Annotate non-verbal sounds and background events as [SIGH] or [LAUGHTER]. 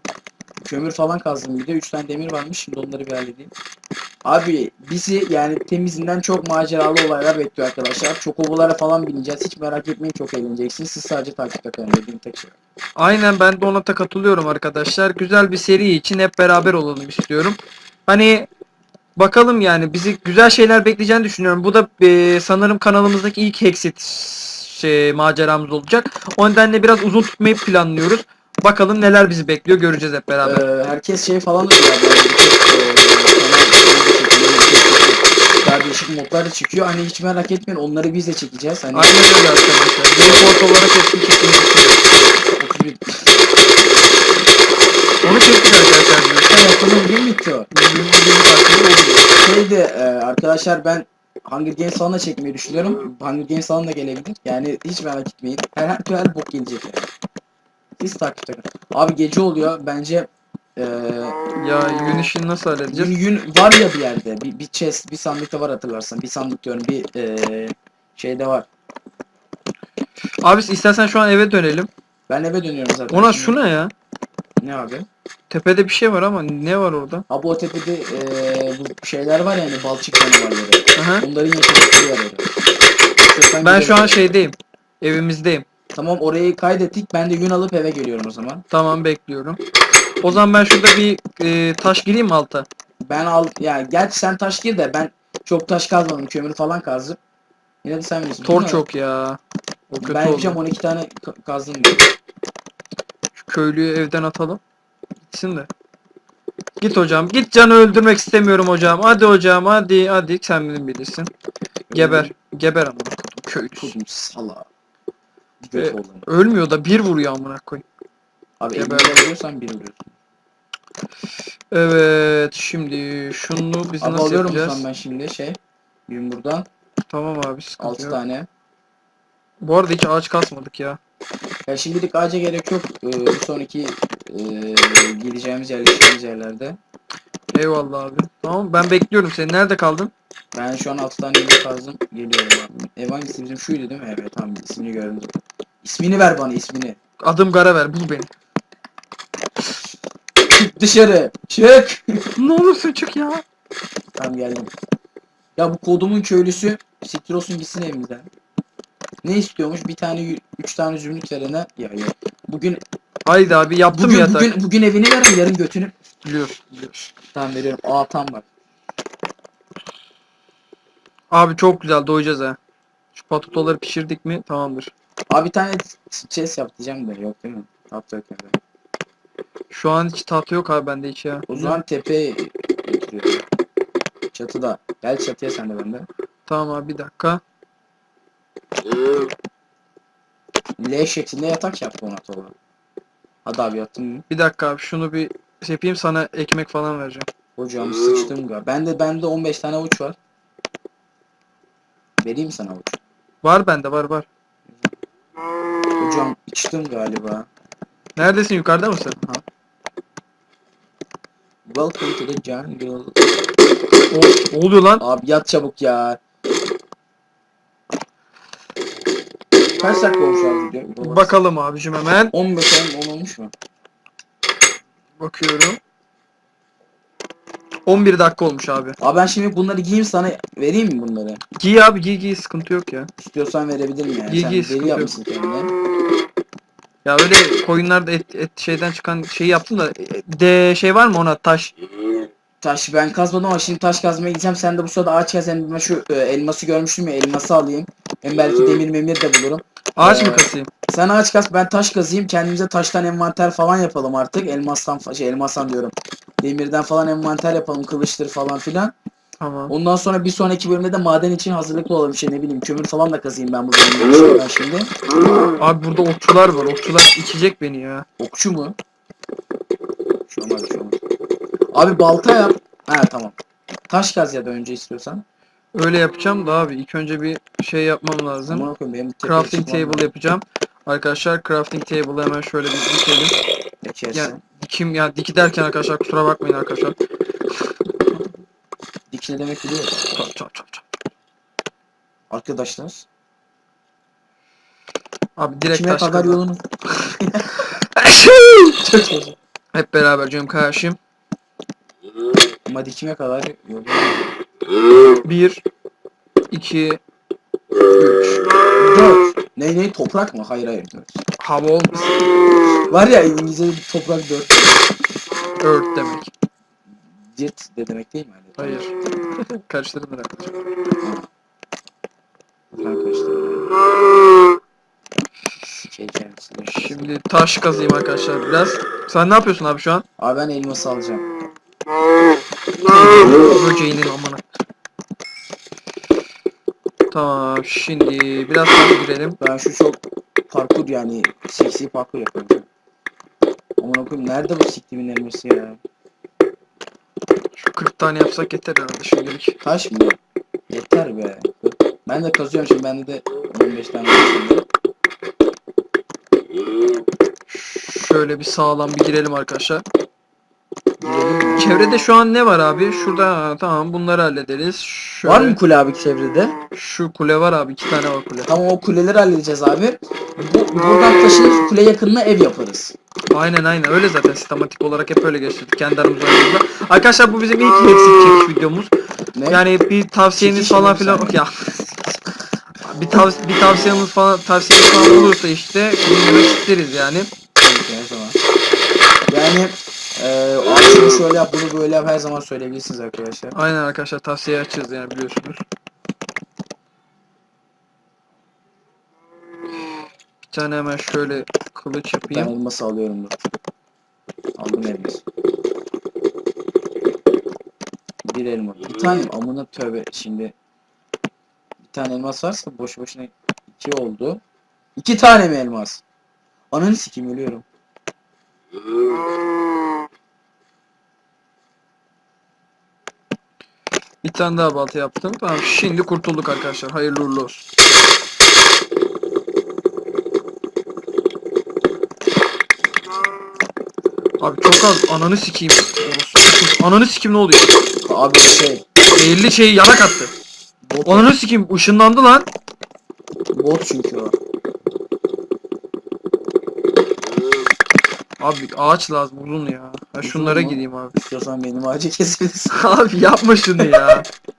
Kömür falan kazdım bir de 3 tane demir varmış şimdi onları bir halledeyim. Abi bizi yani temizinden çok maceralı olaylar bekliyor arkadaşlar. Çokobolara falan bineceğiz. Hiç merak etmeyin çok eğleneceksiniz. Siz sadece takipte kalın dediğim tek şey. Aynen ben de ona da katılıyorum arkadaşlar. Güzel bir seri için hep beraber olalım istiyorum. Hani bakalım yani bizi güzel şeyler bekleyeceğini düşünüyorum. Bu da e, sanırım kanalımızdaki ilk Hexit şey, maceramız olacak. O nedenle biraz uzun tutmayı planlıyoruz. Bakalım neler bizi bekliyor göreceğiz hep beraber. Ee, herkes şey falan da e, değişik modlar da çıkıyor. Hani hiç merak etmeyin onları biz de çekeceğiz. Hani Aynen öyle arkadaşlar. Game Port olarak hepsini. 31 Onu çektik arkadaşlar. Biz. Evet, bunu bugün bitti o. Şeydi e, arkadaşlar ben Hunger Games falan da çekmeyi düşünüyorum. Hunger Games falan da gelebilir. Yani hiç merak etmeyin. Her her, her bok gelecek yani. Siz takipte kalın. Abi gece oluyor. Bence e, Ya gün işini nasıl halledeceğiz? yün, yün var ya bir yerde. Bir, bir chest, bir sandıkta var hatırlarsan. Bir sandık diyorum. Bir e, şeyde var. Abi istersen şu an eve dönelim. Ben eve dönüyorum zaten. Ona şu ne ya? Ne abi? Tepede bir şey var ama ne var orada? Abi o tepede e, bu şeyler var yani balçık canavarları. Aha. Onların yaşadıkları yer orada. İstiyorsan Ben gidelim. şu an şeydeyim. Evimizdeyim. Tamam orayı kaydettik. Ben de yün alıp eve geliyorum o zaman. Tamam bekliyorum. O zaman ben şurada bir e, taş gireyim mi alta? Ben al yani gerçi sen taş gir de ben çok taş kazmadım. Kömür falan kazdım. Yine de sen bilirsin. Tor değil mi? çok ya. O kötü Ben oldu. yapacağım 12 tane ka- kazdım. Köylüyü evden atalım. Gitsin de. Git hocam. Git canı öldürmek istemiyorum hocam. Hadi hocam hadi hadi sen benim bilirsin. Geber. Geber amına kodum köylüsü. Kudum sala. Oğlum. Ölmüyor da bir vuruyor amına koy. Abi geber. elini vuruyorsan bir vuruyorsun. Evet şimdi şunu biz Abi nasıl alıyorum yapacağız? buradan ben şimdi şey. Gün buradan Tamam abi sıkıntı 6 yok. tane. Bu arada hiç ağaç kasmadık ya. Ya şimdilik ağaca gerek yok. Ee, sonraki e, gideceğimiz yerleşeceğimiz yerlerde. Eyvallah abi. Tamam ben bekliyorum seni. Nerede kaldın? Ben şu an 6 tane yemek kazdım. Geliyorum abi. Ev hangisi bizim şuydu değil mi? Evet tamam ismini gördüm. İsmini ver bana ismini. Adım Garaver bul beni. Çık dışarı. Çık. [LAUGHS] ne olursun çık ya. tamam geldim. Ya bu kodumun köylüsü siktir olsun gitsin evimizden. Ne istiyormuş? Bir tane, üç tane zümrüt verene. Ya ya. Bugün Haydi abi yaptım bugün, yatak. bugün, bugün evini verin yarın götünü. Biliyorsun biliyorsun. Tamam veriyorum. Aa tam bak. Abi çok güzel doyacağız ha. Şu patatoları pişirdik mi tamamdır. Abi bir tane chest yap diyeceğim de yok değil mi? Hatta yok yani. Şu an hiç tahta yok abi bende hiç ya. O zaman tepeye götürüyorum. Çatıda. Gel çatıya sen de bende. Tamam abi bir dakika. L şeklinde yatak yap Donato'la. Hadi abi yattın mı? Bir dakika abi şunu bir yapayım sana ekmek falan vereceğim. Hocam sıçtım galiba. Bende bende 15 tane avuç var. Vereyim sana avuç. Var bende var var. Hocam içtim galiba. Neredesin yukarıda mısın? Welcome to the jungle. O, ne oluyor lan? Abi yat çabuk ya. Kaç dakika olmuş abi video? Bakalım abicim hemen. 15 10 olmuş mu? Bakıyorum. 11 dakika olmuş abi. Abi ben şimdi bunları giyeyim sana vereyim mi bunları? Giy abi giy giy sıkıntı yok ya. İstiyorsan verebilirim yani. Giy, Sen giy, deli sıkıntı yok. yapmışsın kendine. Ya öyle koyunlarda et, et şeyden çıkan şeyi yaptım da e, de şey var mı ona taş? Taş ben kazmadım ama şimdi taş kazmaya gideceğim. Sen de bu sırada ağaç kaz. Hem ben şu e, elması görmüştüm ya elması alayım. Hem belki demir memir de bulurum. Ağaç mı Ee, kasayım? Sen ağaç kaz ben taş kazayım. Kendimize taştan envanter falan yapalım artık. Elmastan şey elmastan diyorum. Demirden falan envanter yapalım. Kılıçtır falan filan. Tamam. Ondan sonra bir sonraki bölümde de maden için hazırlıklı olalım. Şey ne bileyim kömür falan da kazayım ben bu bölümde. Ben şimdi. Abi burada okçular var. Okçular içecek beni ya. Okçu mu? Şu an abi şu an. Abi balta yap. Ha tamam. Taş kaz ya da önce istiyorsan. Öyle yapacağım da abi ilk önce bir şey yapmam lazım. Aman okuyayım benim Crafting table lazım. yapacağım. Arkadaşlar crafting table'ı hemen şöyle bir dikelim. Yani dikim ya diki derken arkadaşlar kusura bakmayın arkadaşlar. Dik ne demek biliyor musun? Çap çap çap. Arkadaşlar. Abi direkt Kime kadar kazan. yolunu? [LAUGHS] Hep beraber canım kardeşim. Ama dikime kadar yolunu. 1 2 Dört. Ne ne toprak mı? Hayır hayır dört. hava olmuş. Var ya İngilizce'de toprak dört. Earth demek. Dirt de demek değil mi? Hani? Hayır. Arkadaşlar. Sikeceğim sizi. Şimdi taş kazayım arkadaşlar biraz. Sen ne yapıyorsun abi şu an? Abi ben elması alacağım. Böceğinin amına. Tamam şimdi biraz daha girelim. Ben şu çok parkur yani seksi parkur yapıyorum. Aman okuyayım nerede bu siktimin elması ya? Şu 40 tane yapsak yeter herhalde şimdilik. Taş mı? Yeter be. Ben de kazıyorum şimdi bende de 15 tane var şimdi. Şöyle bir sağlam bir girelim arkadaşlar. Çevrede şu an ne var abi? Şurada ha, tamam bunları hallederiz. Şöyle, Var mı kule abi çevrede? Şu kule var abi iki tane var kule. Tamam o kuleleri halledeceğiz abi. Bu, buradan taşınır kule yakınına ev yaparız. Aynen aynen öyle zaten sistematik olarak hep öyle geçirdik kendi aramızda. Arkadaşlar bu bizim ilk hepsi çekiş videomuz. Ne? Yani bir tavsiyeniz Çekiş falan mi filan sen? ya. [LAUGHS] bir tav bir tavsiyeniz falan tavsiyeniz falan olursa işte dinlemek isteriz yani. Ki her zaman. Yani eee abi şunu şöyle yap bunu böyle yap her zaman söyleyebilirsiniz arkadaşlar. Aynen arkadaşlar tavsiye açacağız yani biliyorsunuz. Bir tane hemen şöyle kılıç Ben yapayım. elması alıyorum dur. Aldım elması. Bir elma. Bir tane amına tövbe şimdi. Bir tane elmas varsa boş boşuna iki oldu. İki tane mi elmas? Ananı sikeyim ölüyorum. Tane daha balta yaptım. Tamam şimdi kurtulduk arkadaşlar. Hayırlı uğurlu olsun. Abi çok az ananı sikeyim. Ananı sikeyim ne oluyor? Abi şey. 50 şeyi yanak attı. Bot, Ananı sikeyim ışınlandı lan. bot çünkü o. Abi ağaç lazım uzun ya. Ha şunlara mu? gideyim abi. İstiyorsan benim ağacı kesebilirsin. [LAUGHS] abi yapma şunu ya.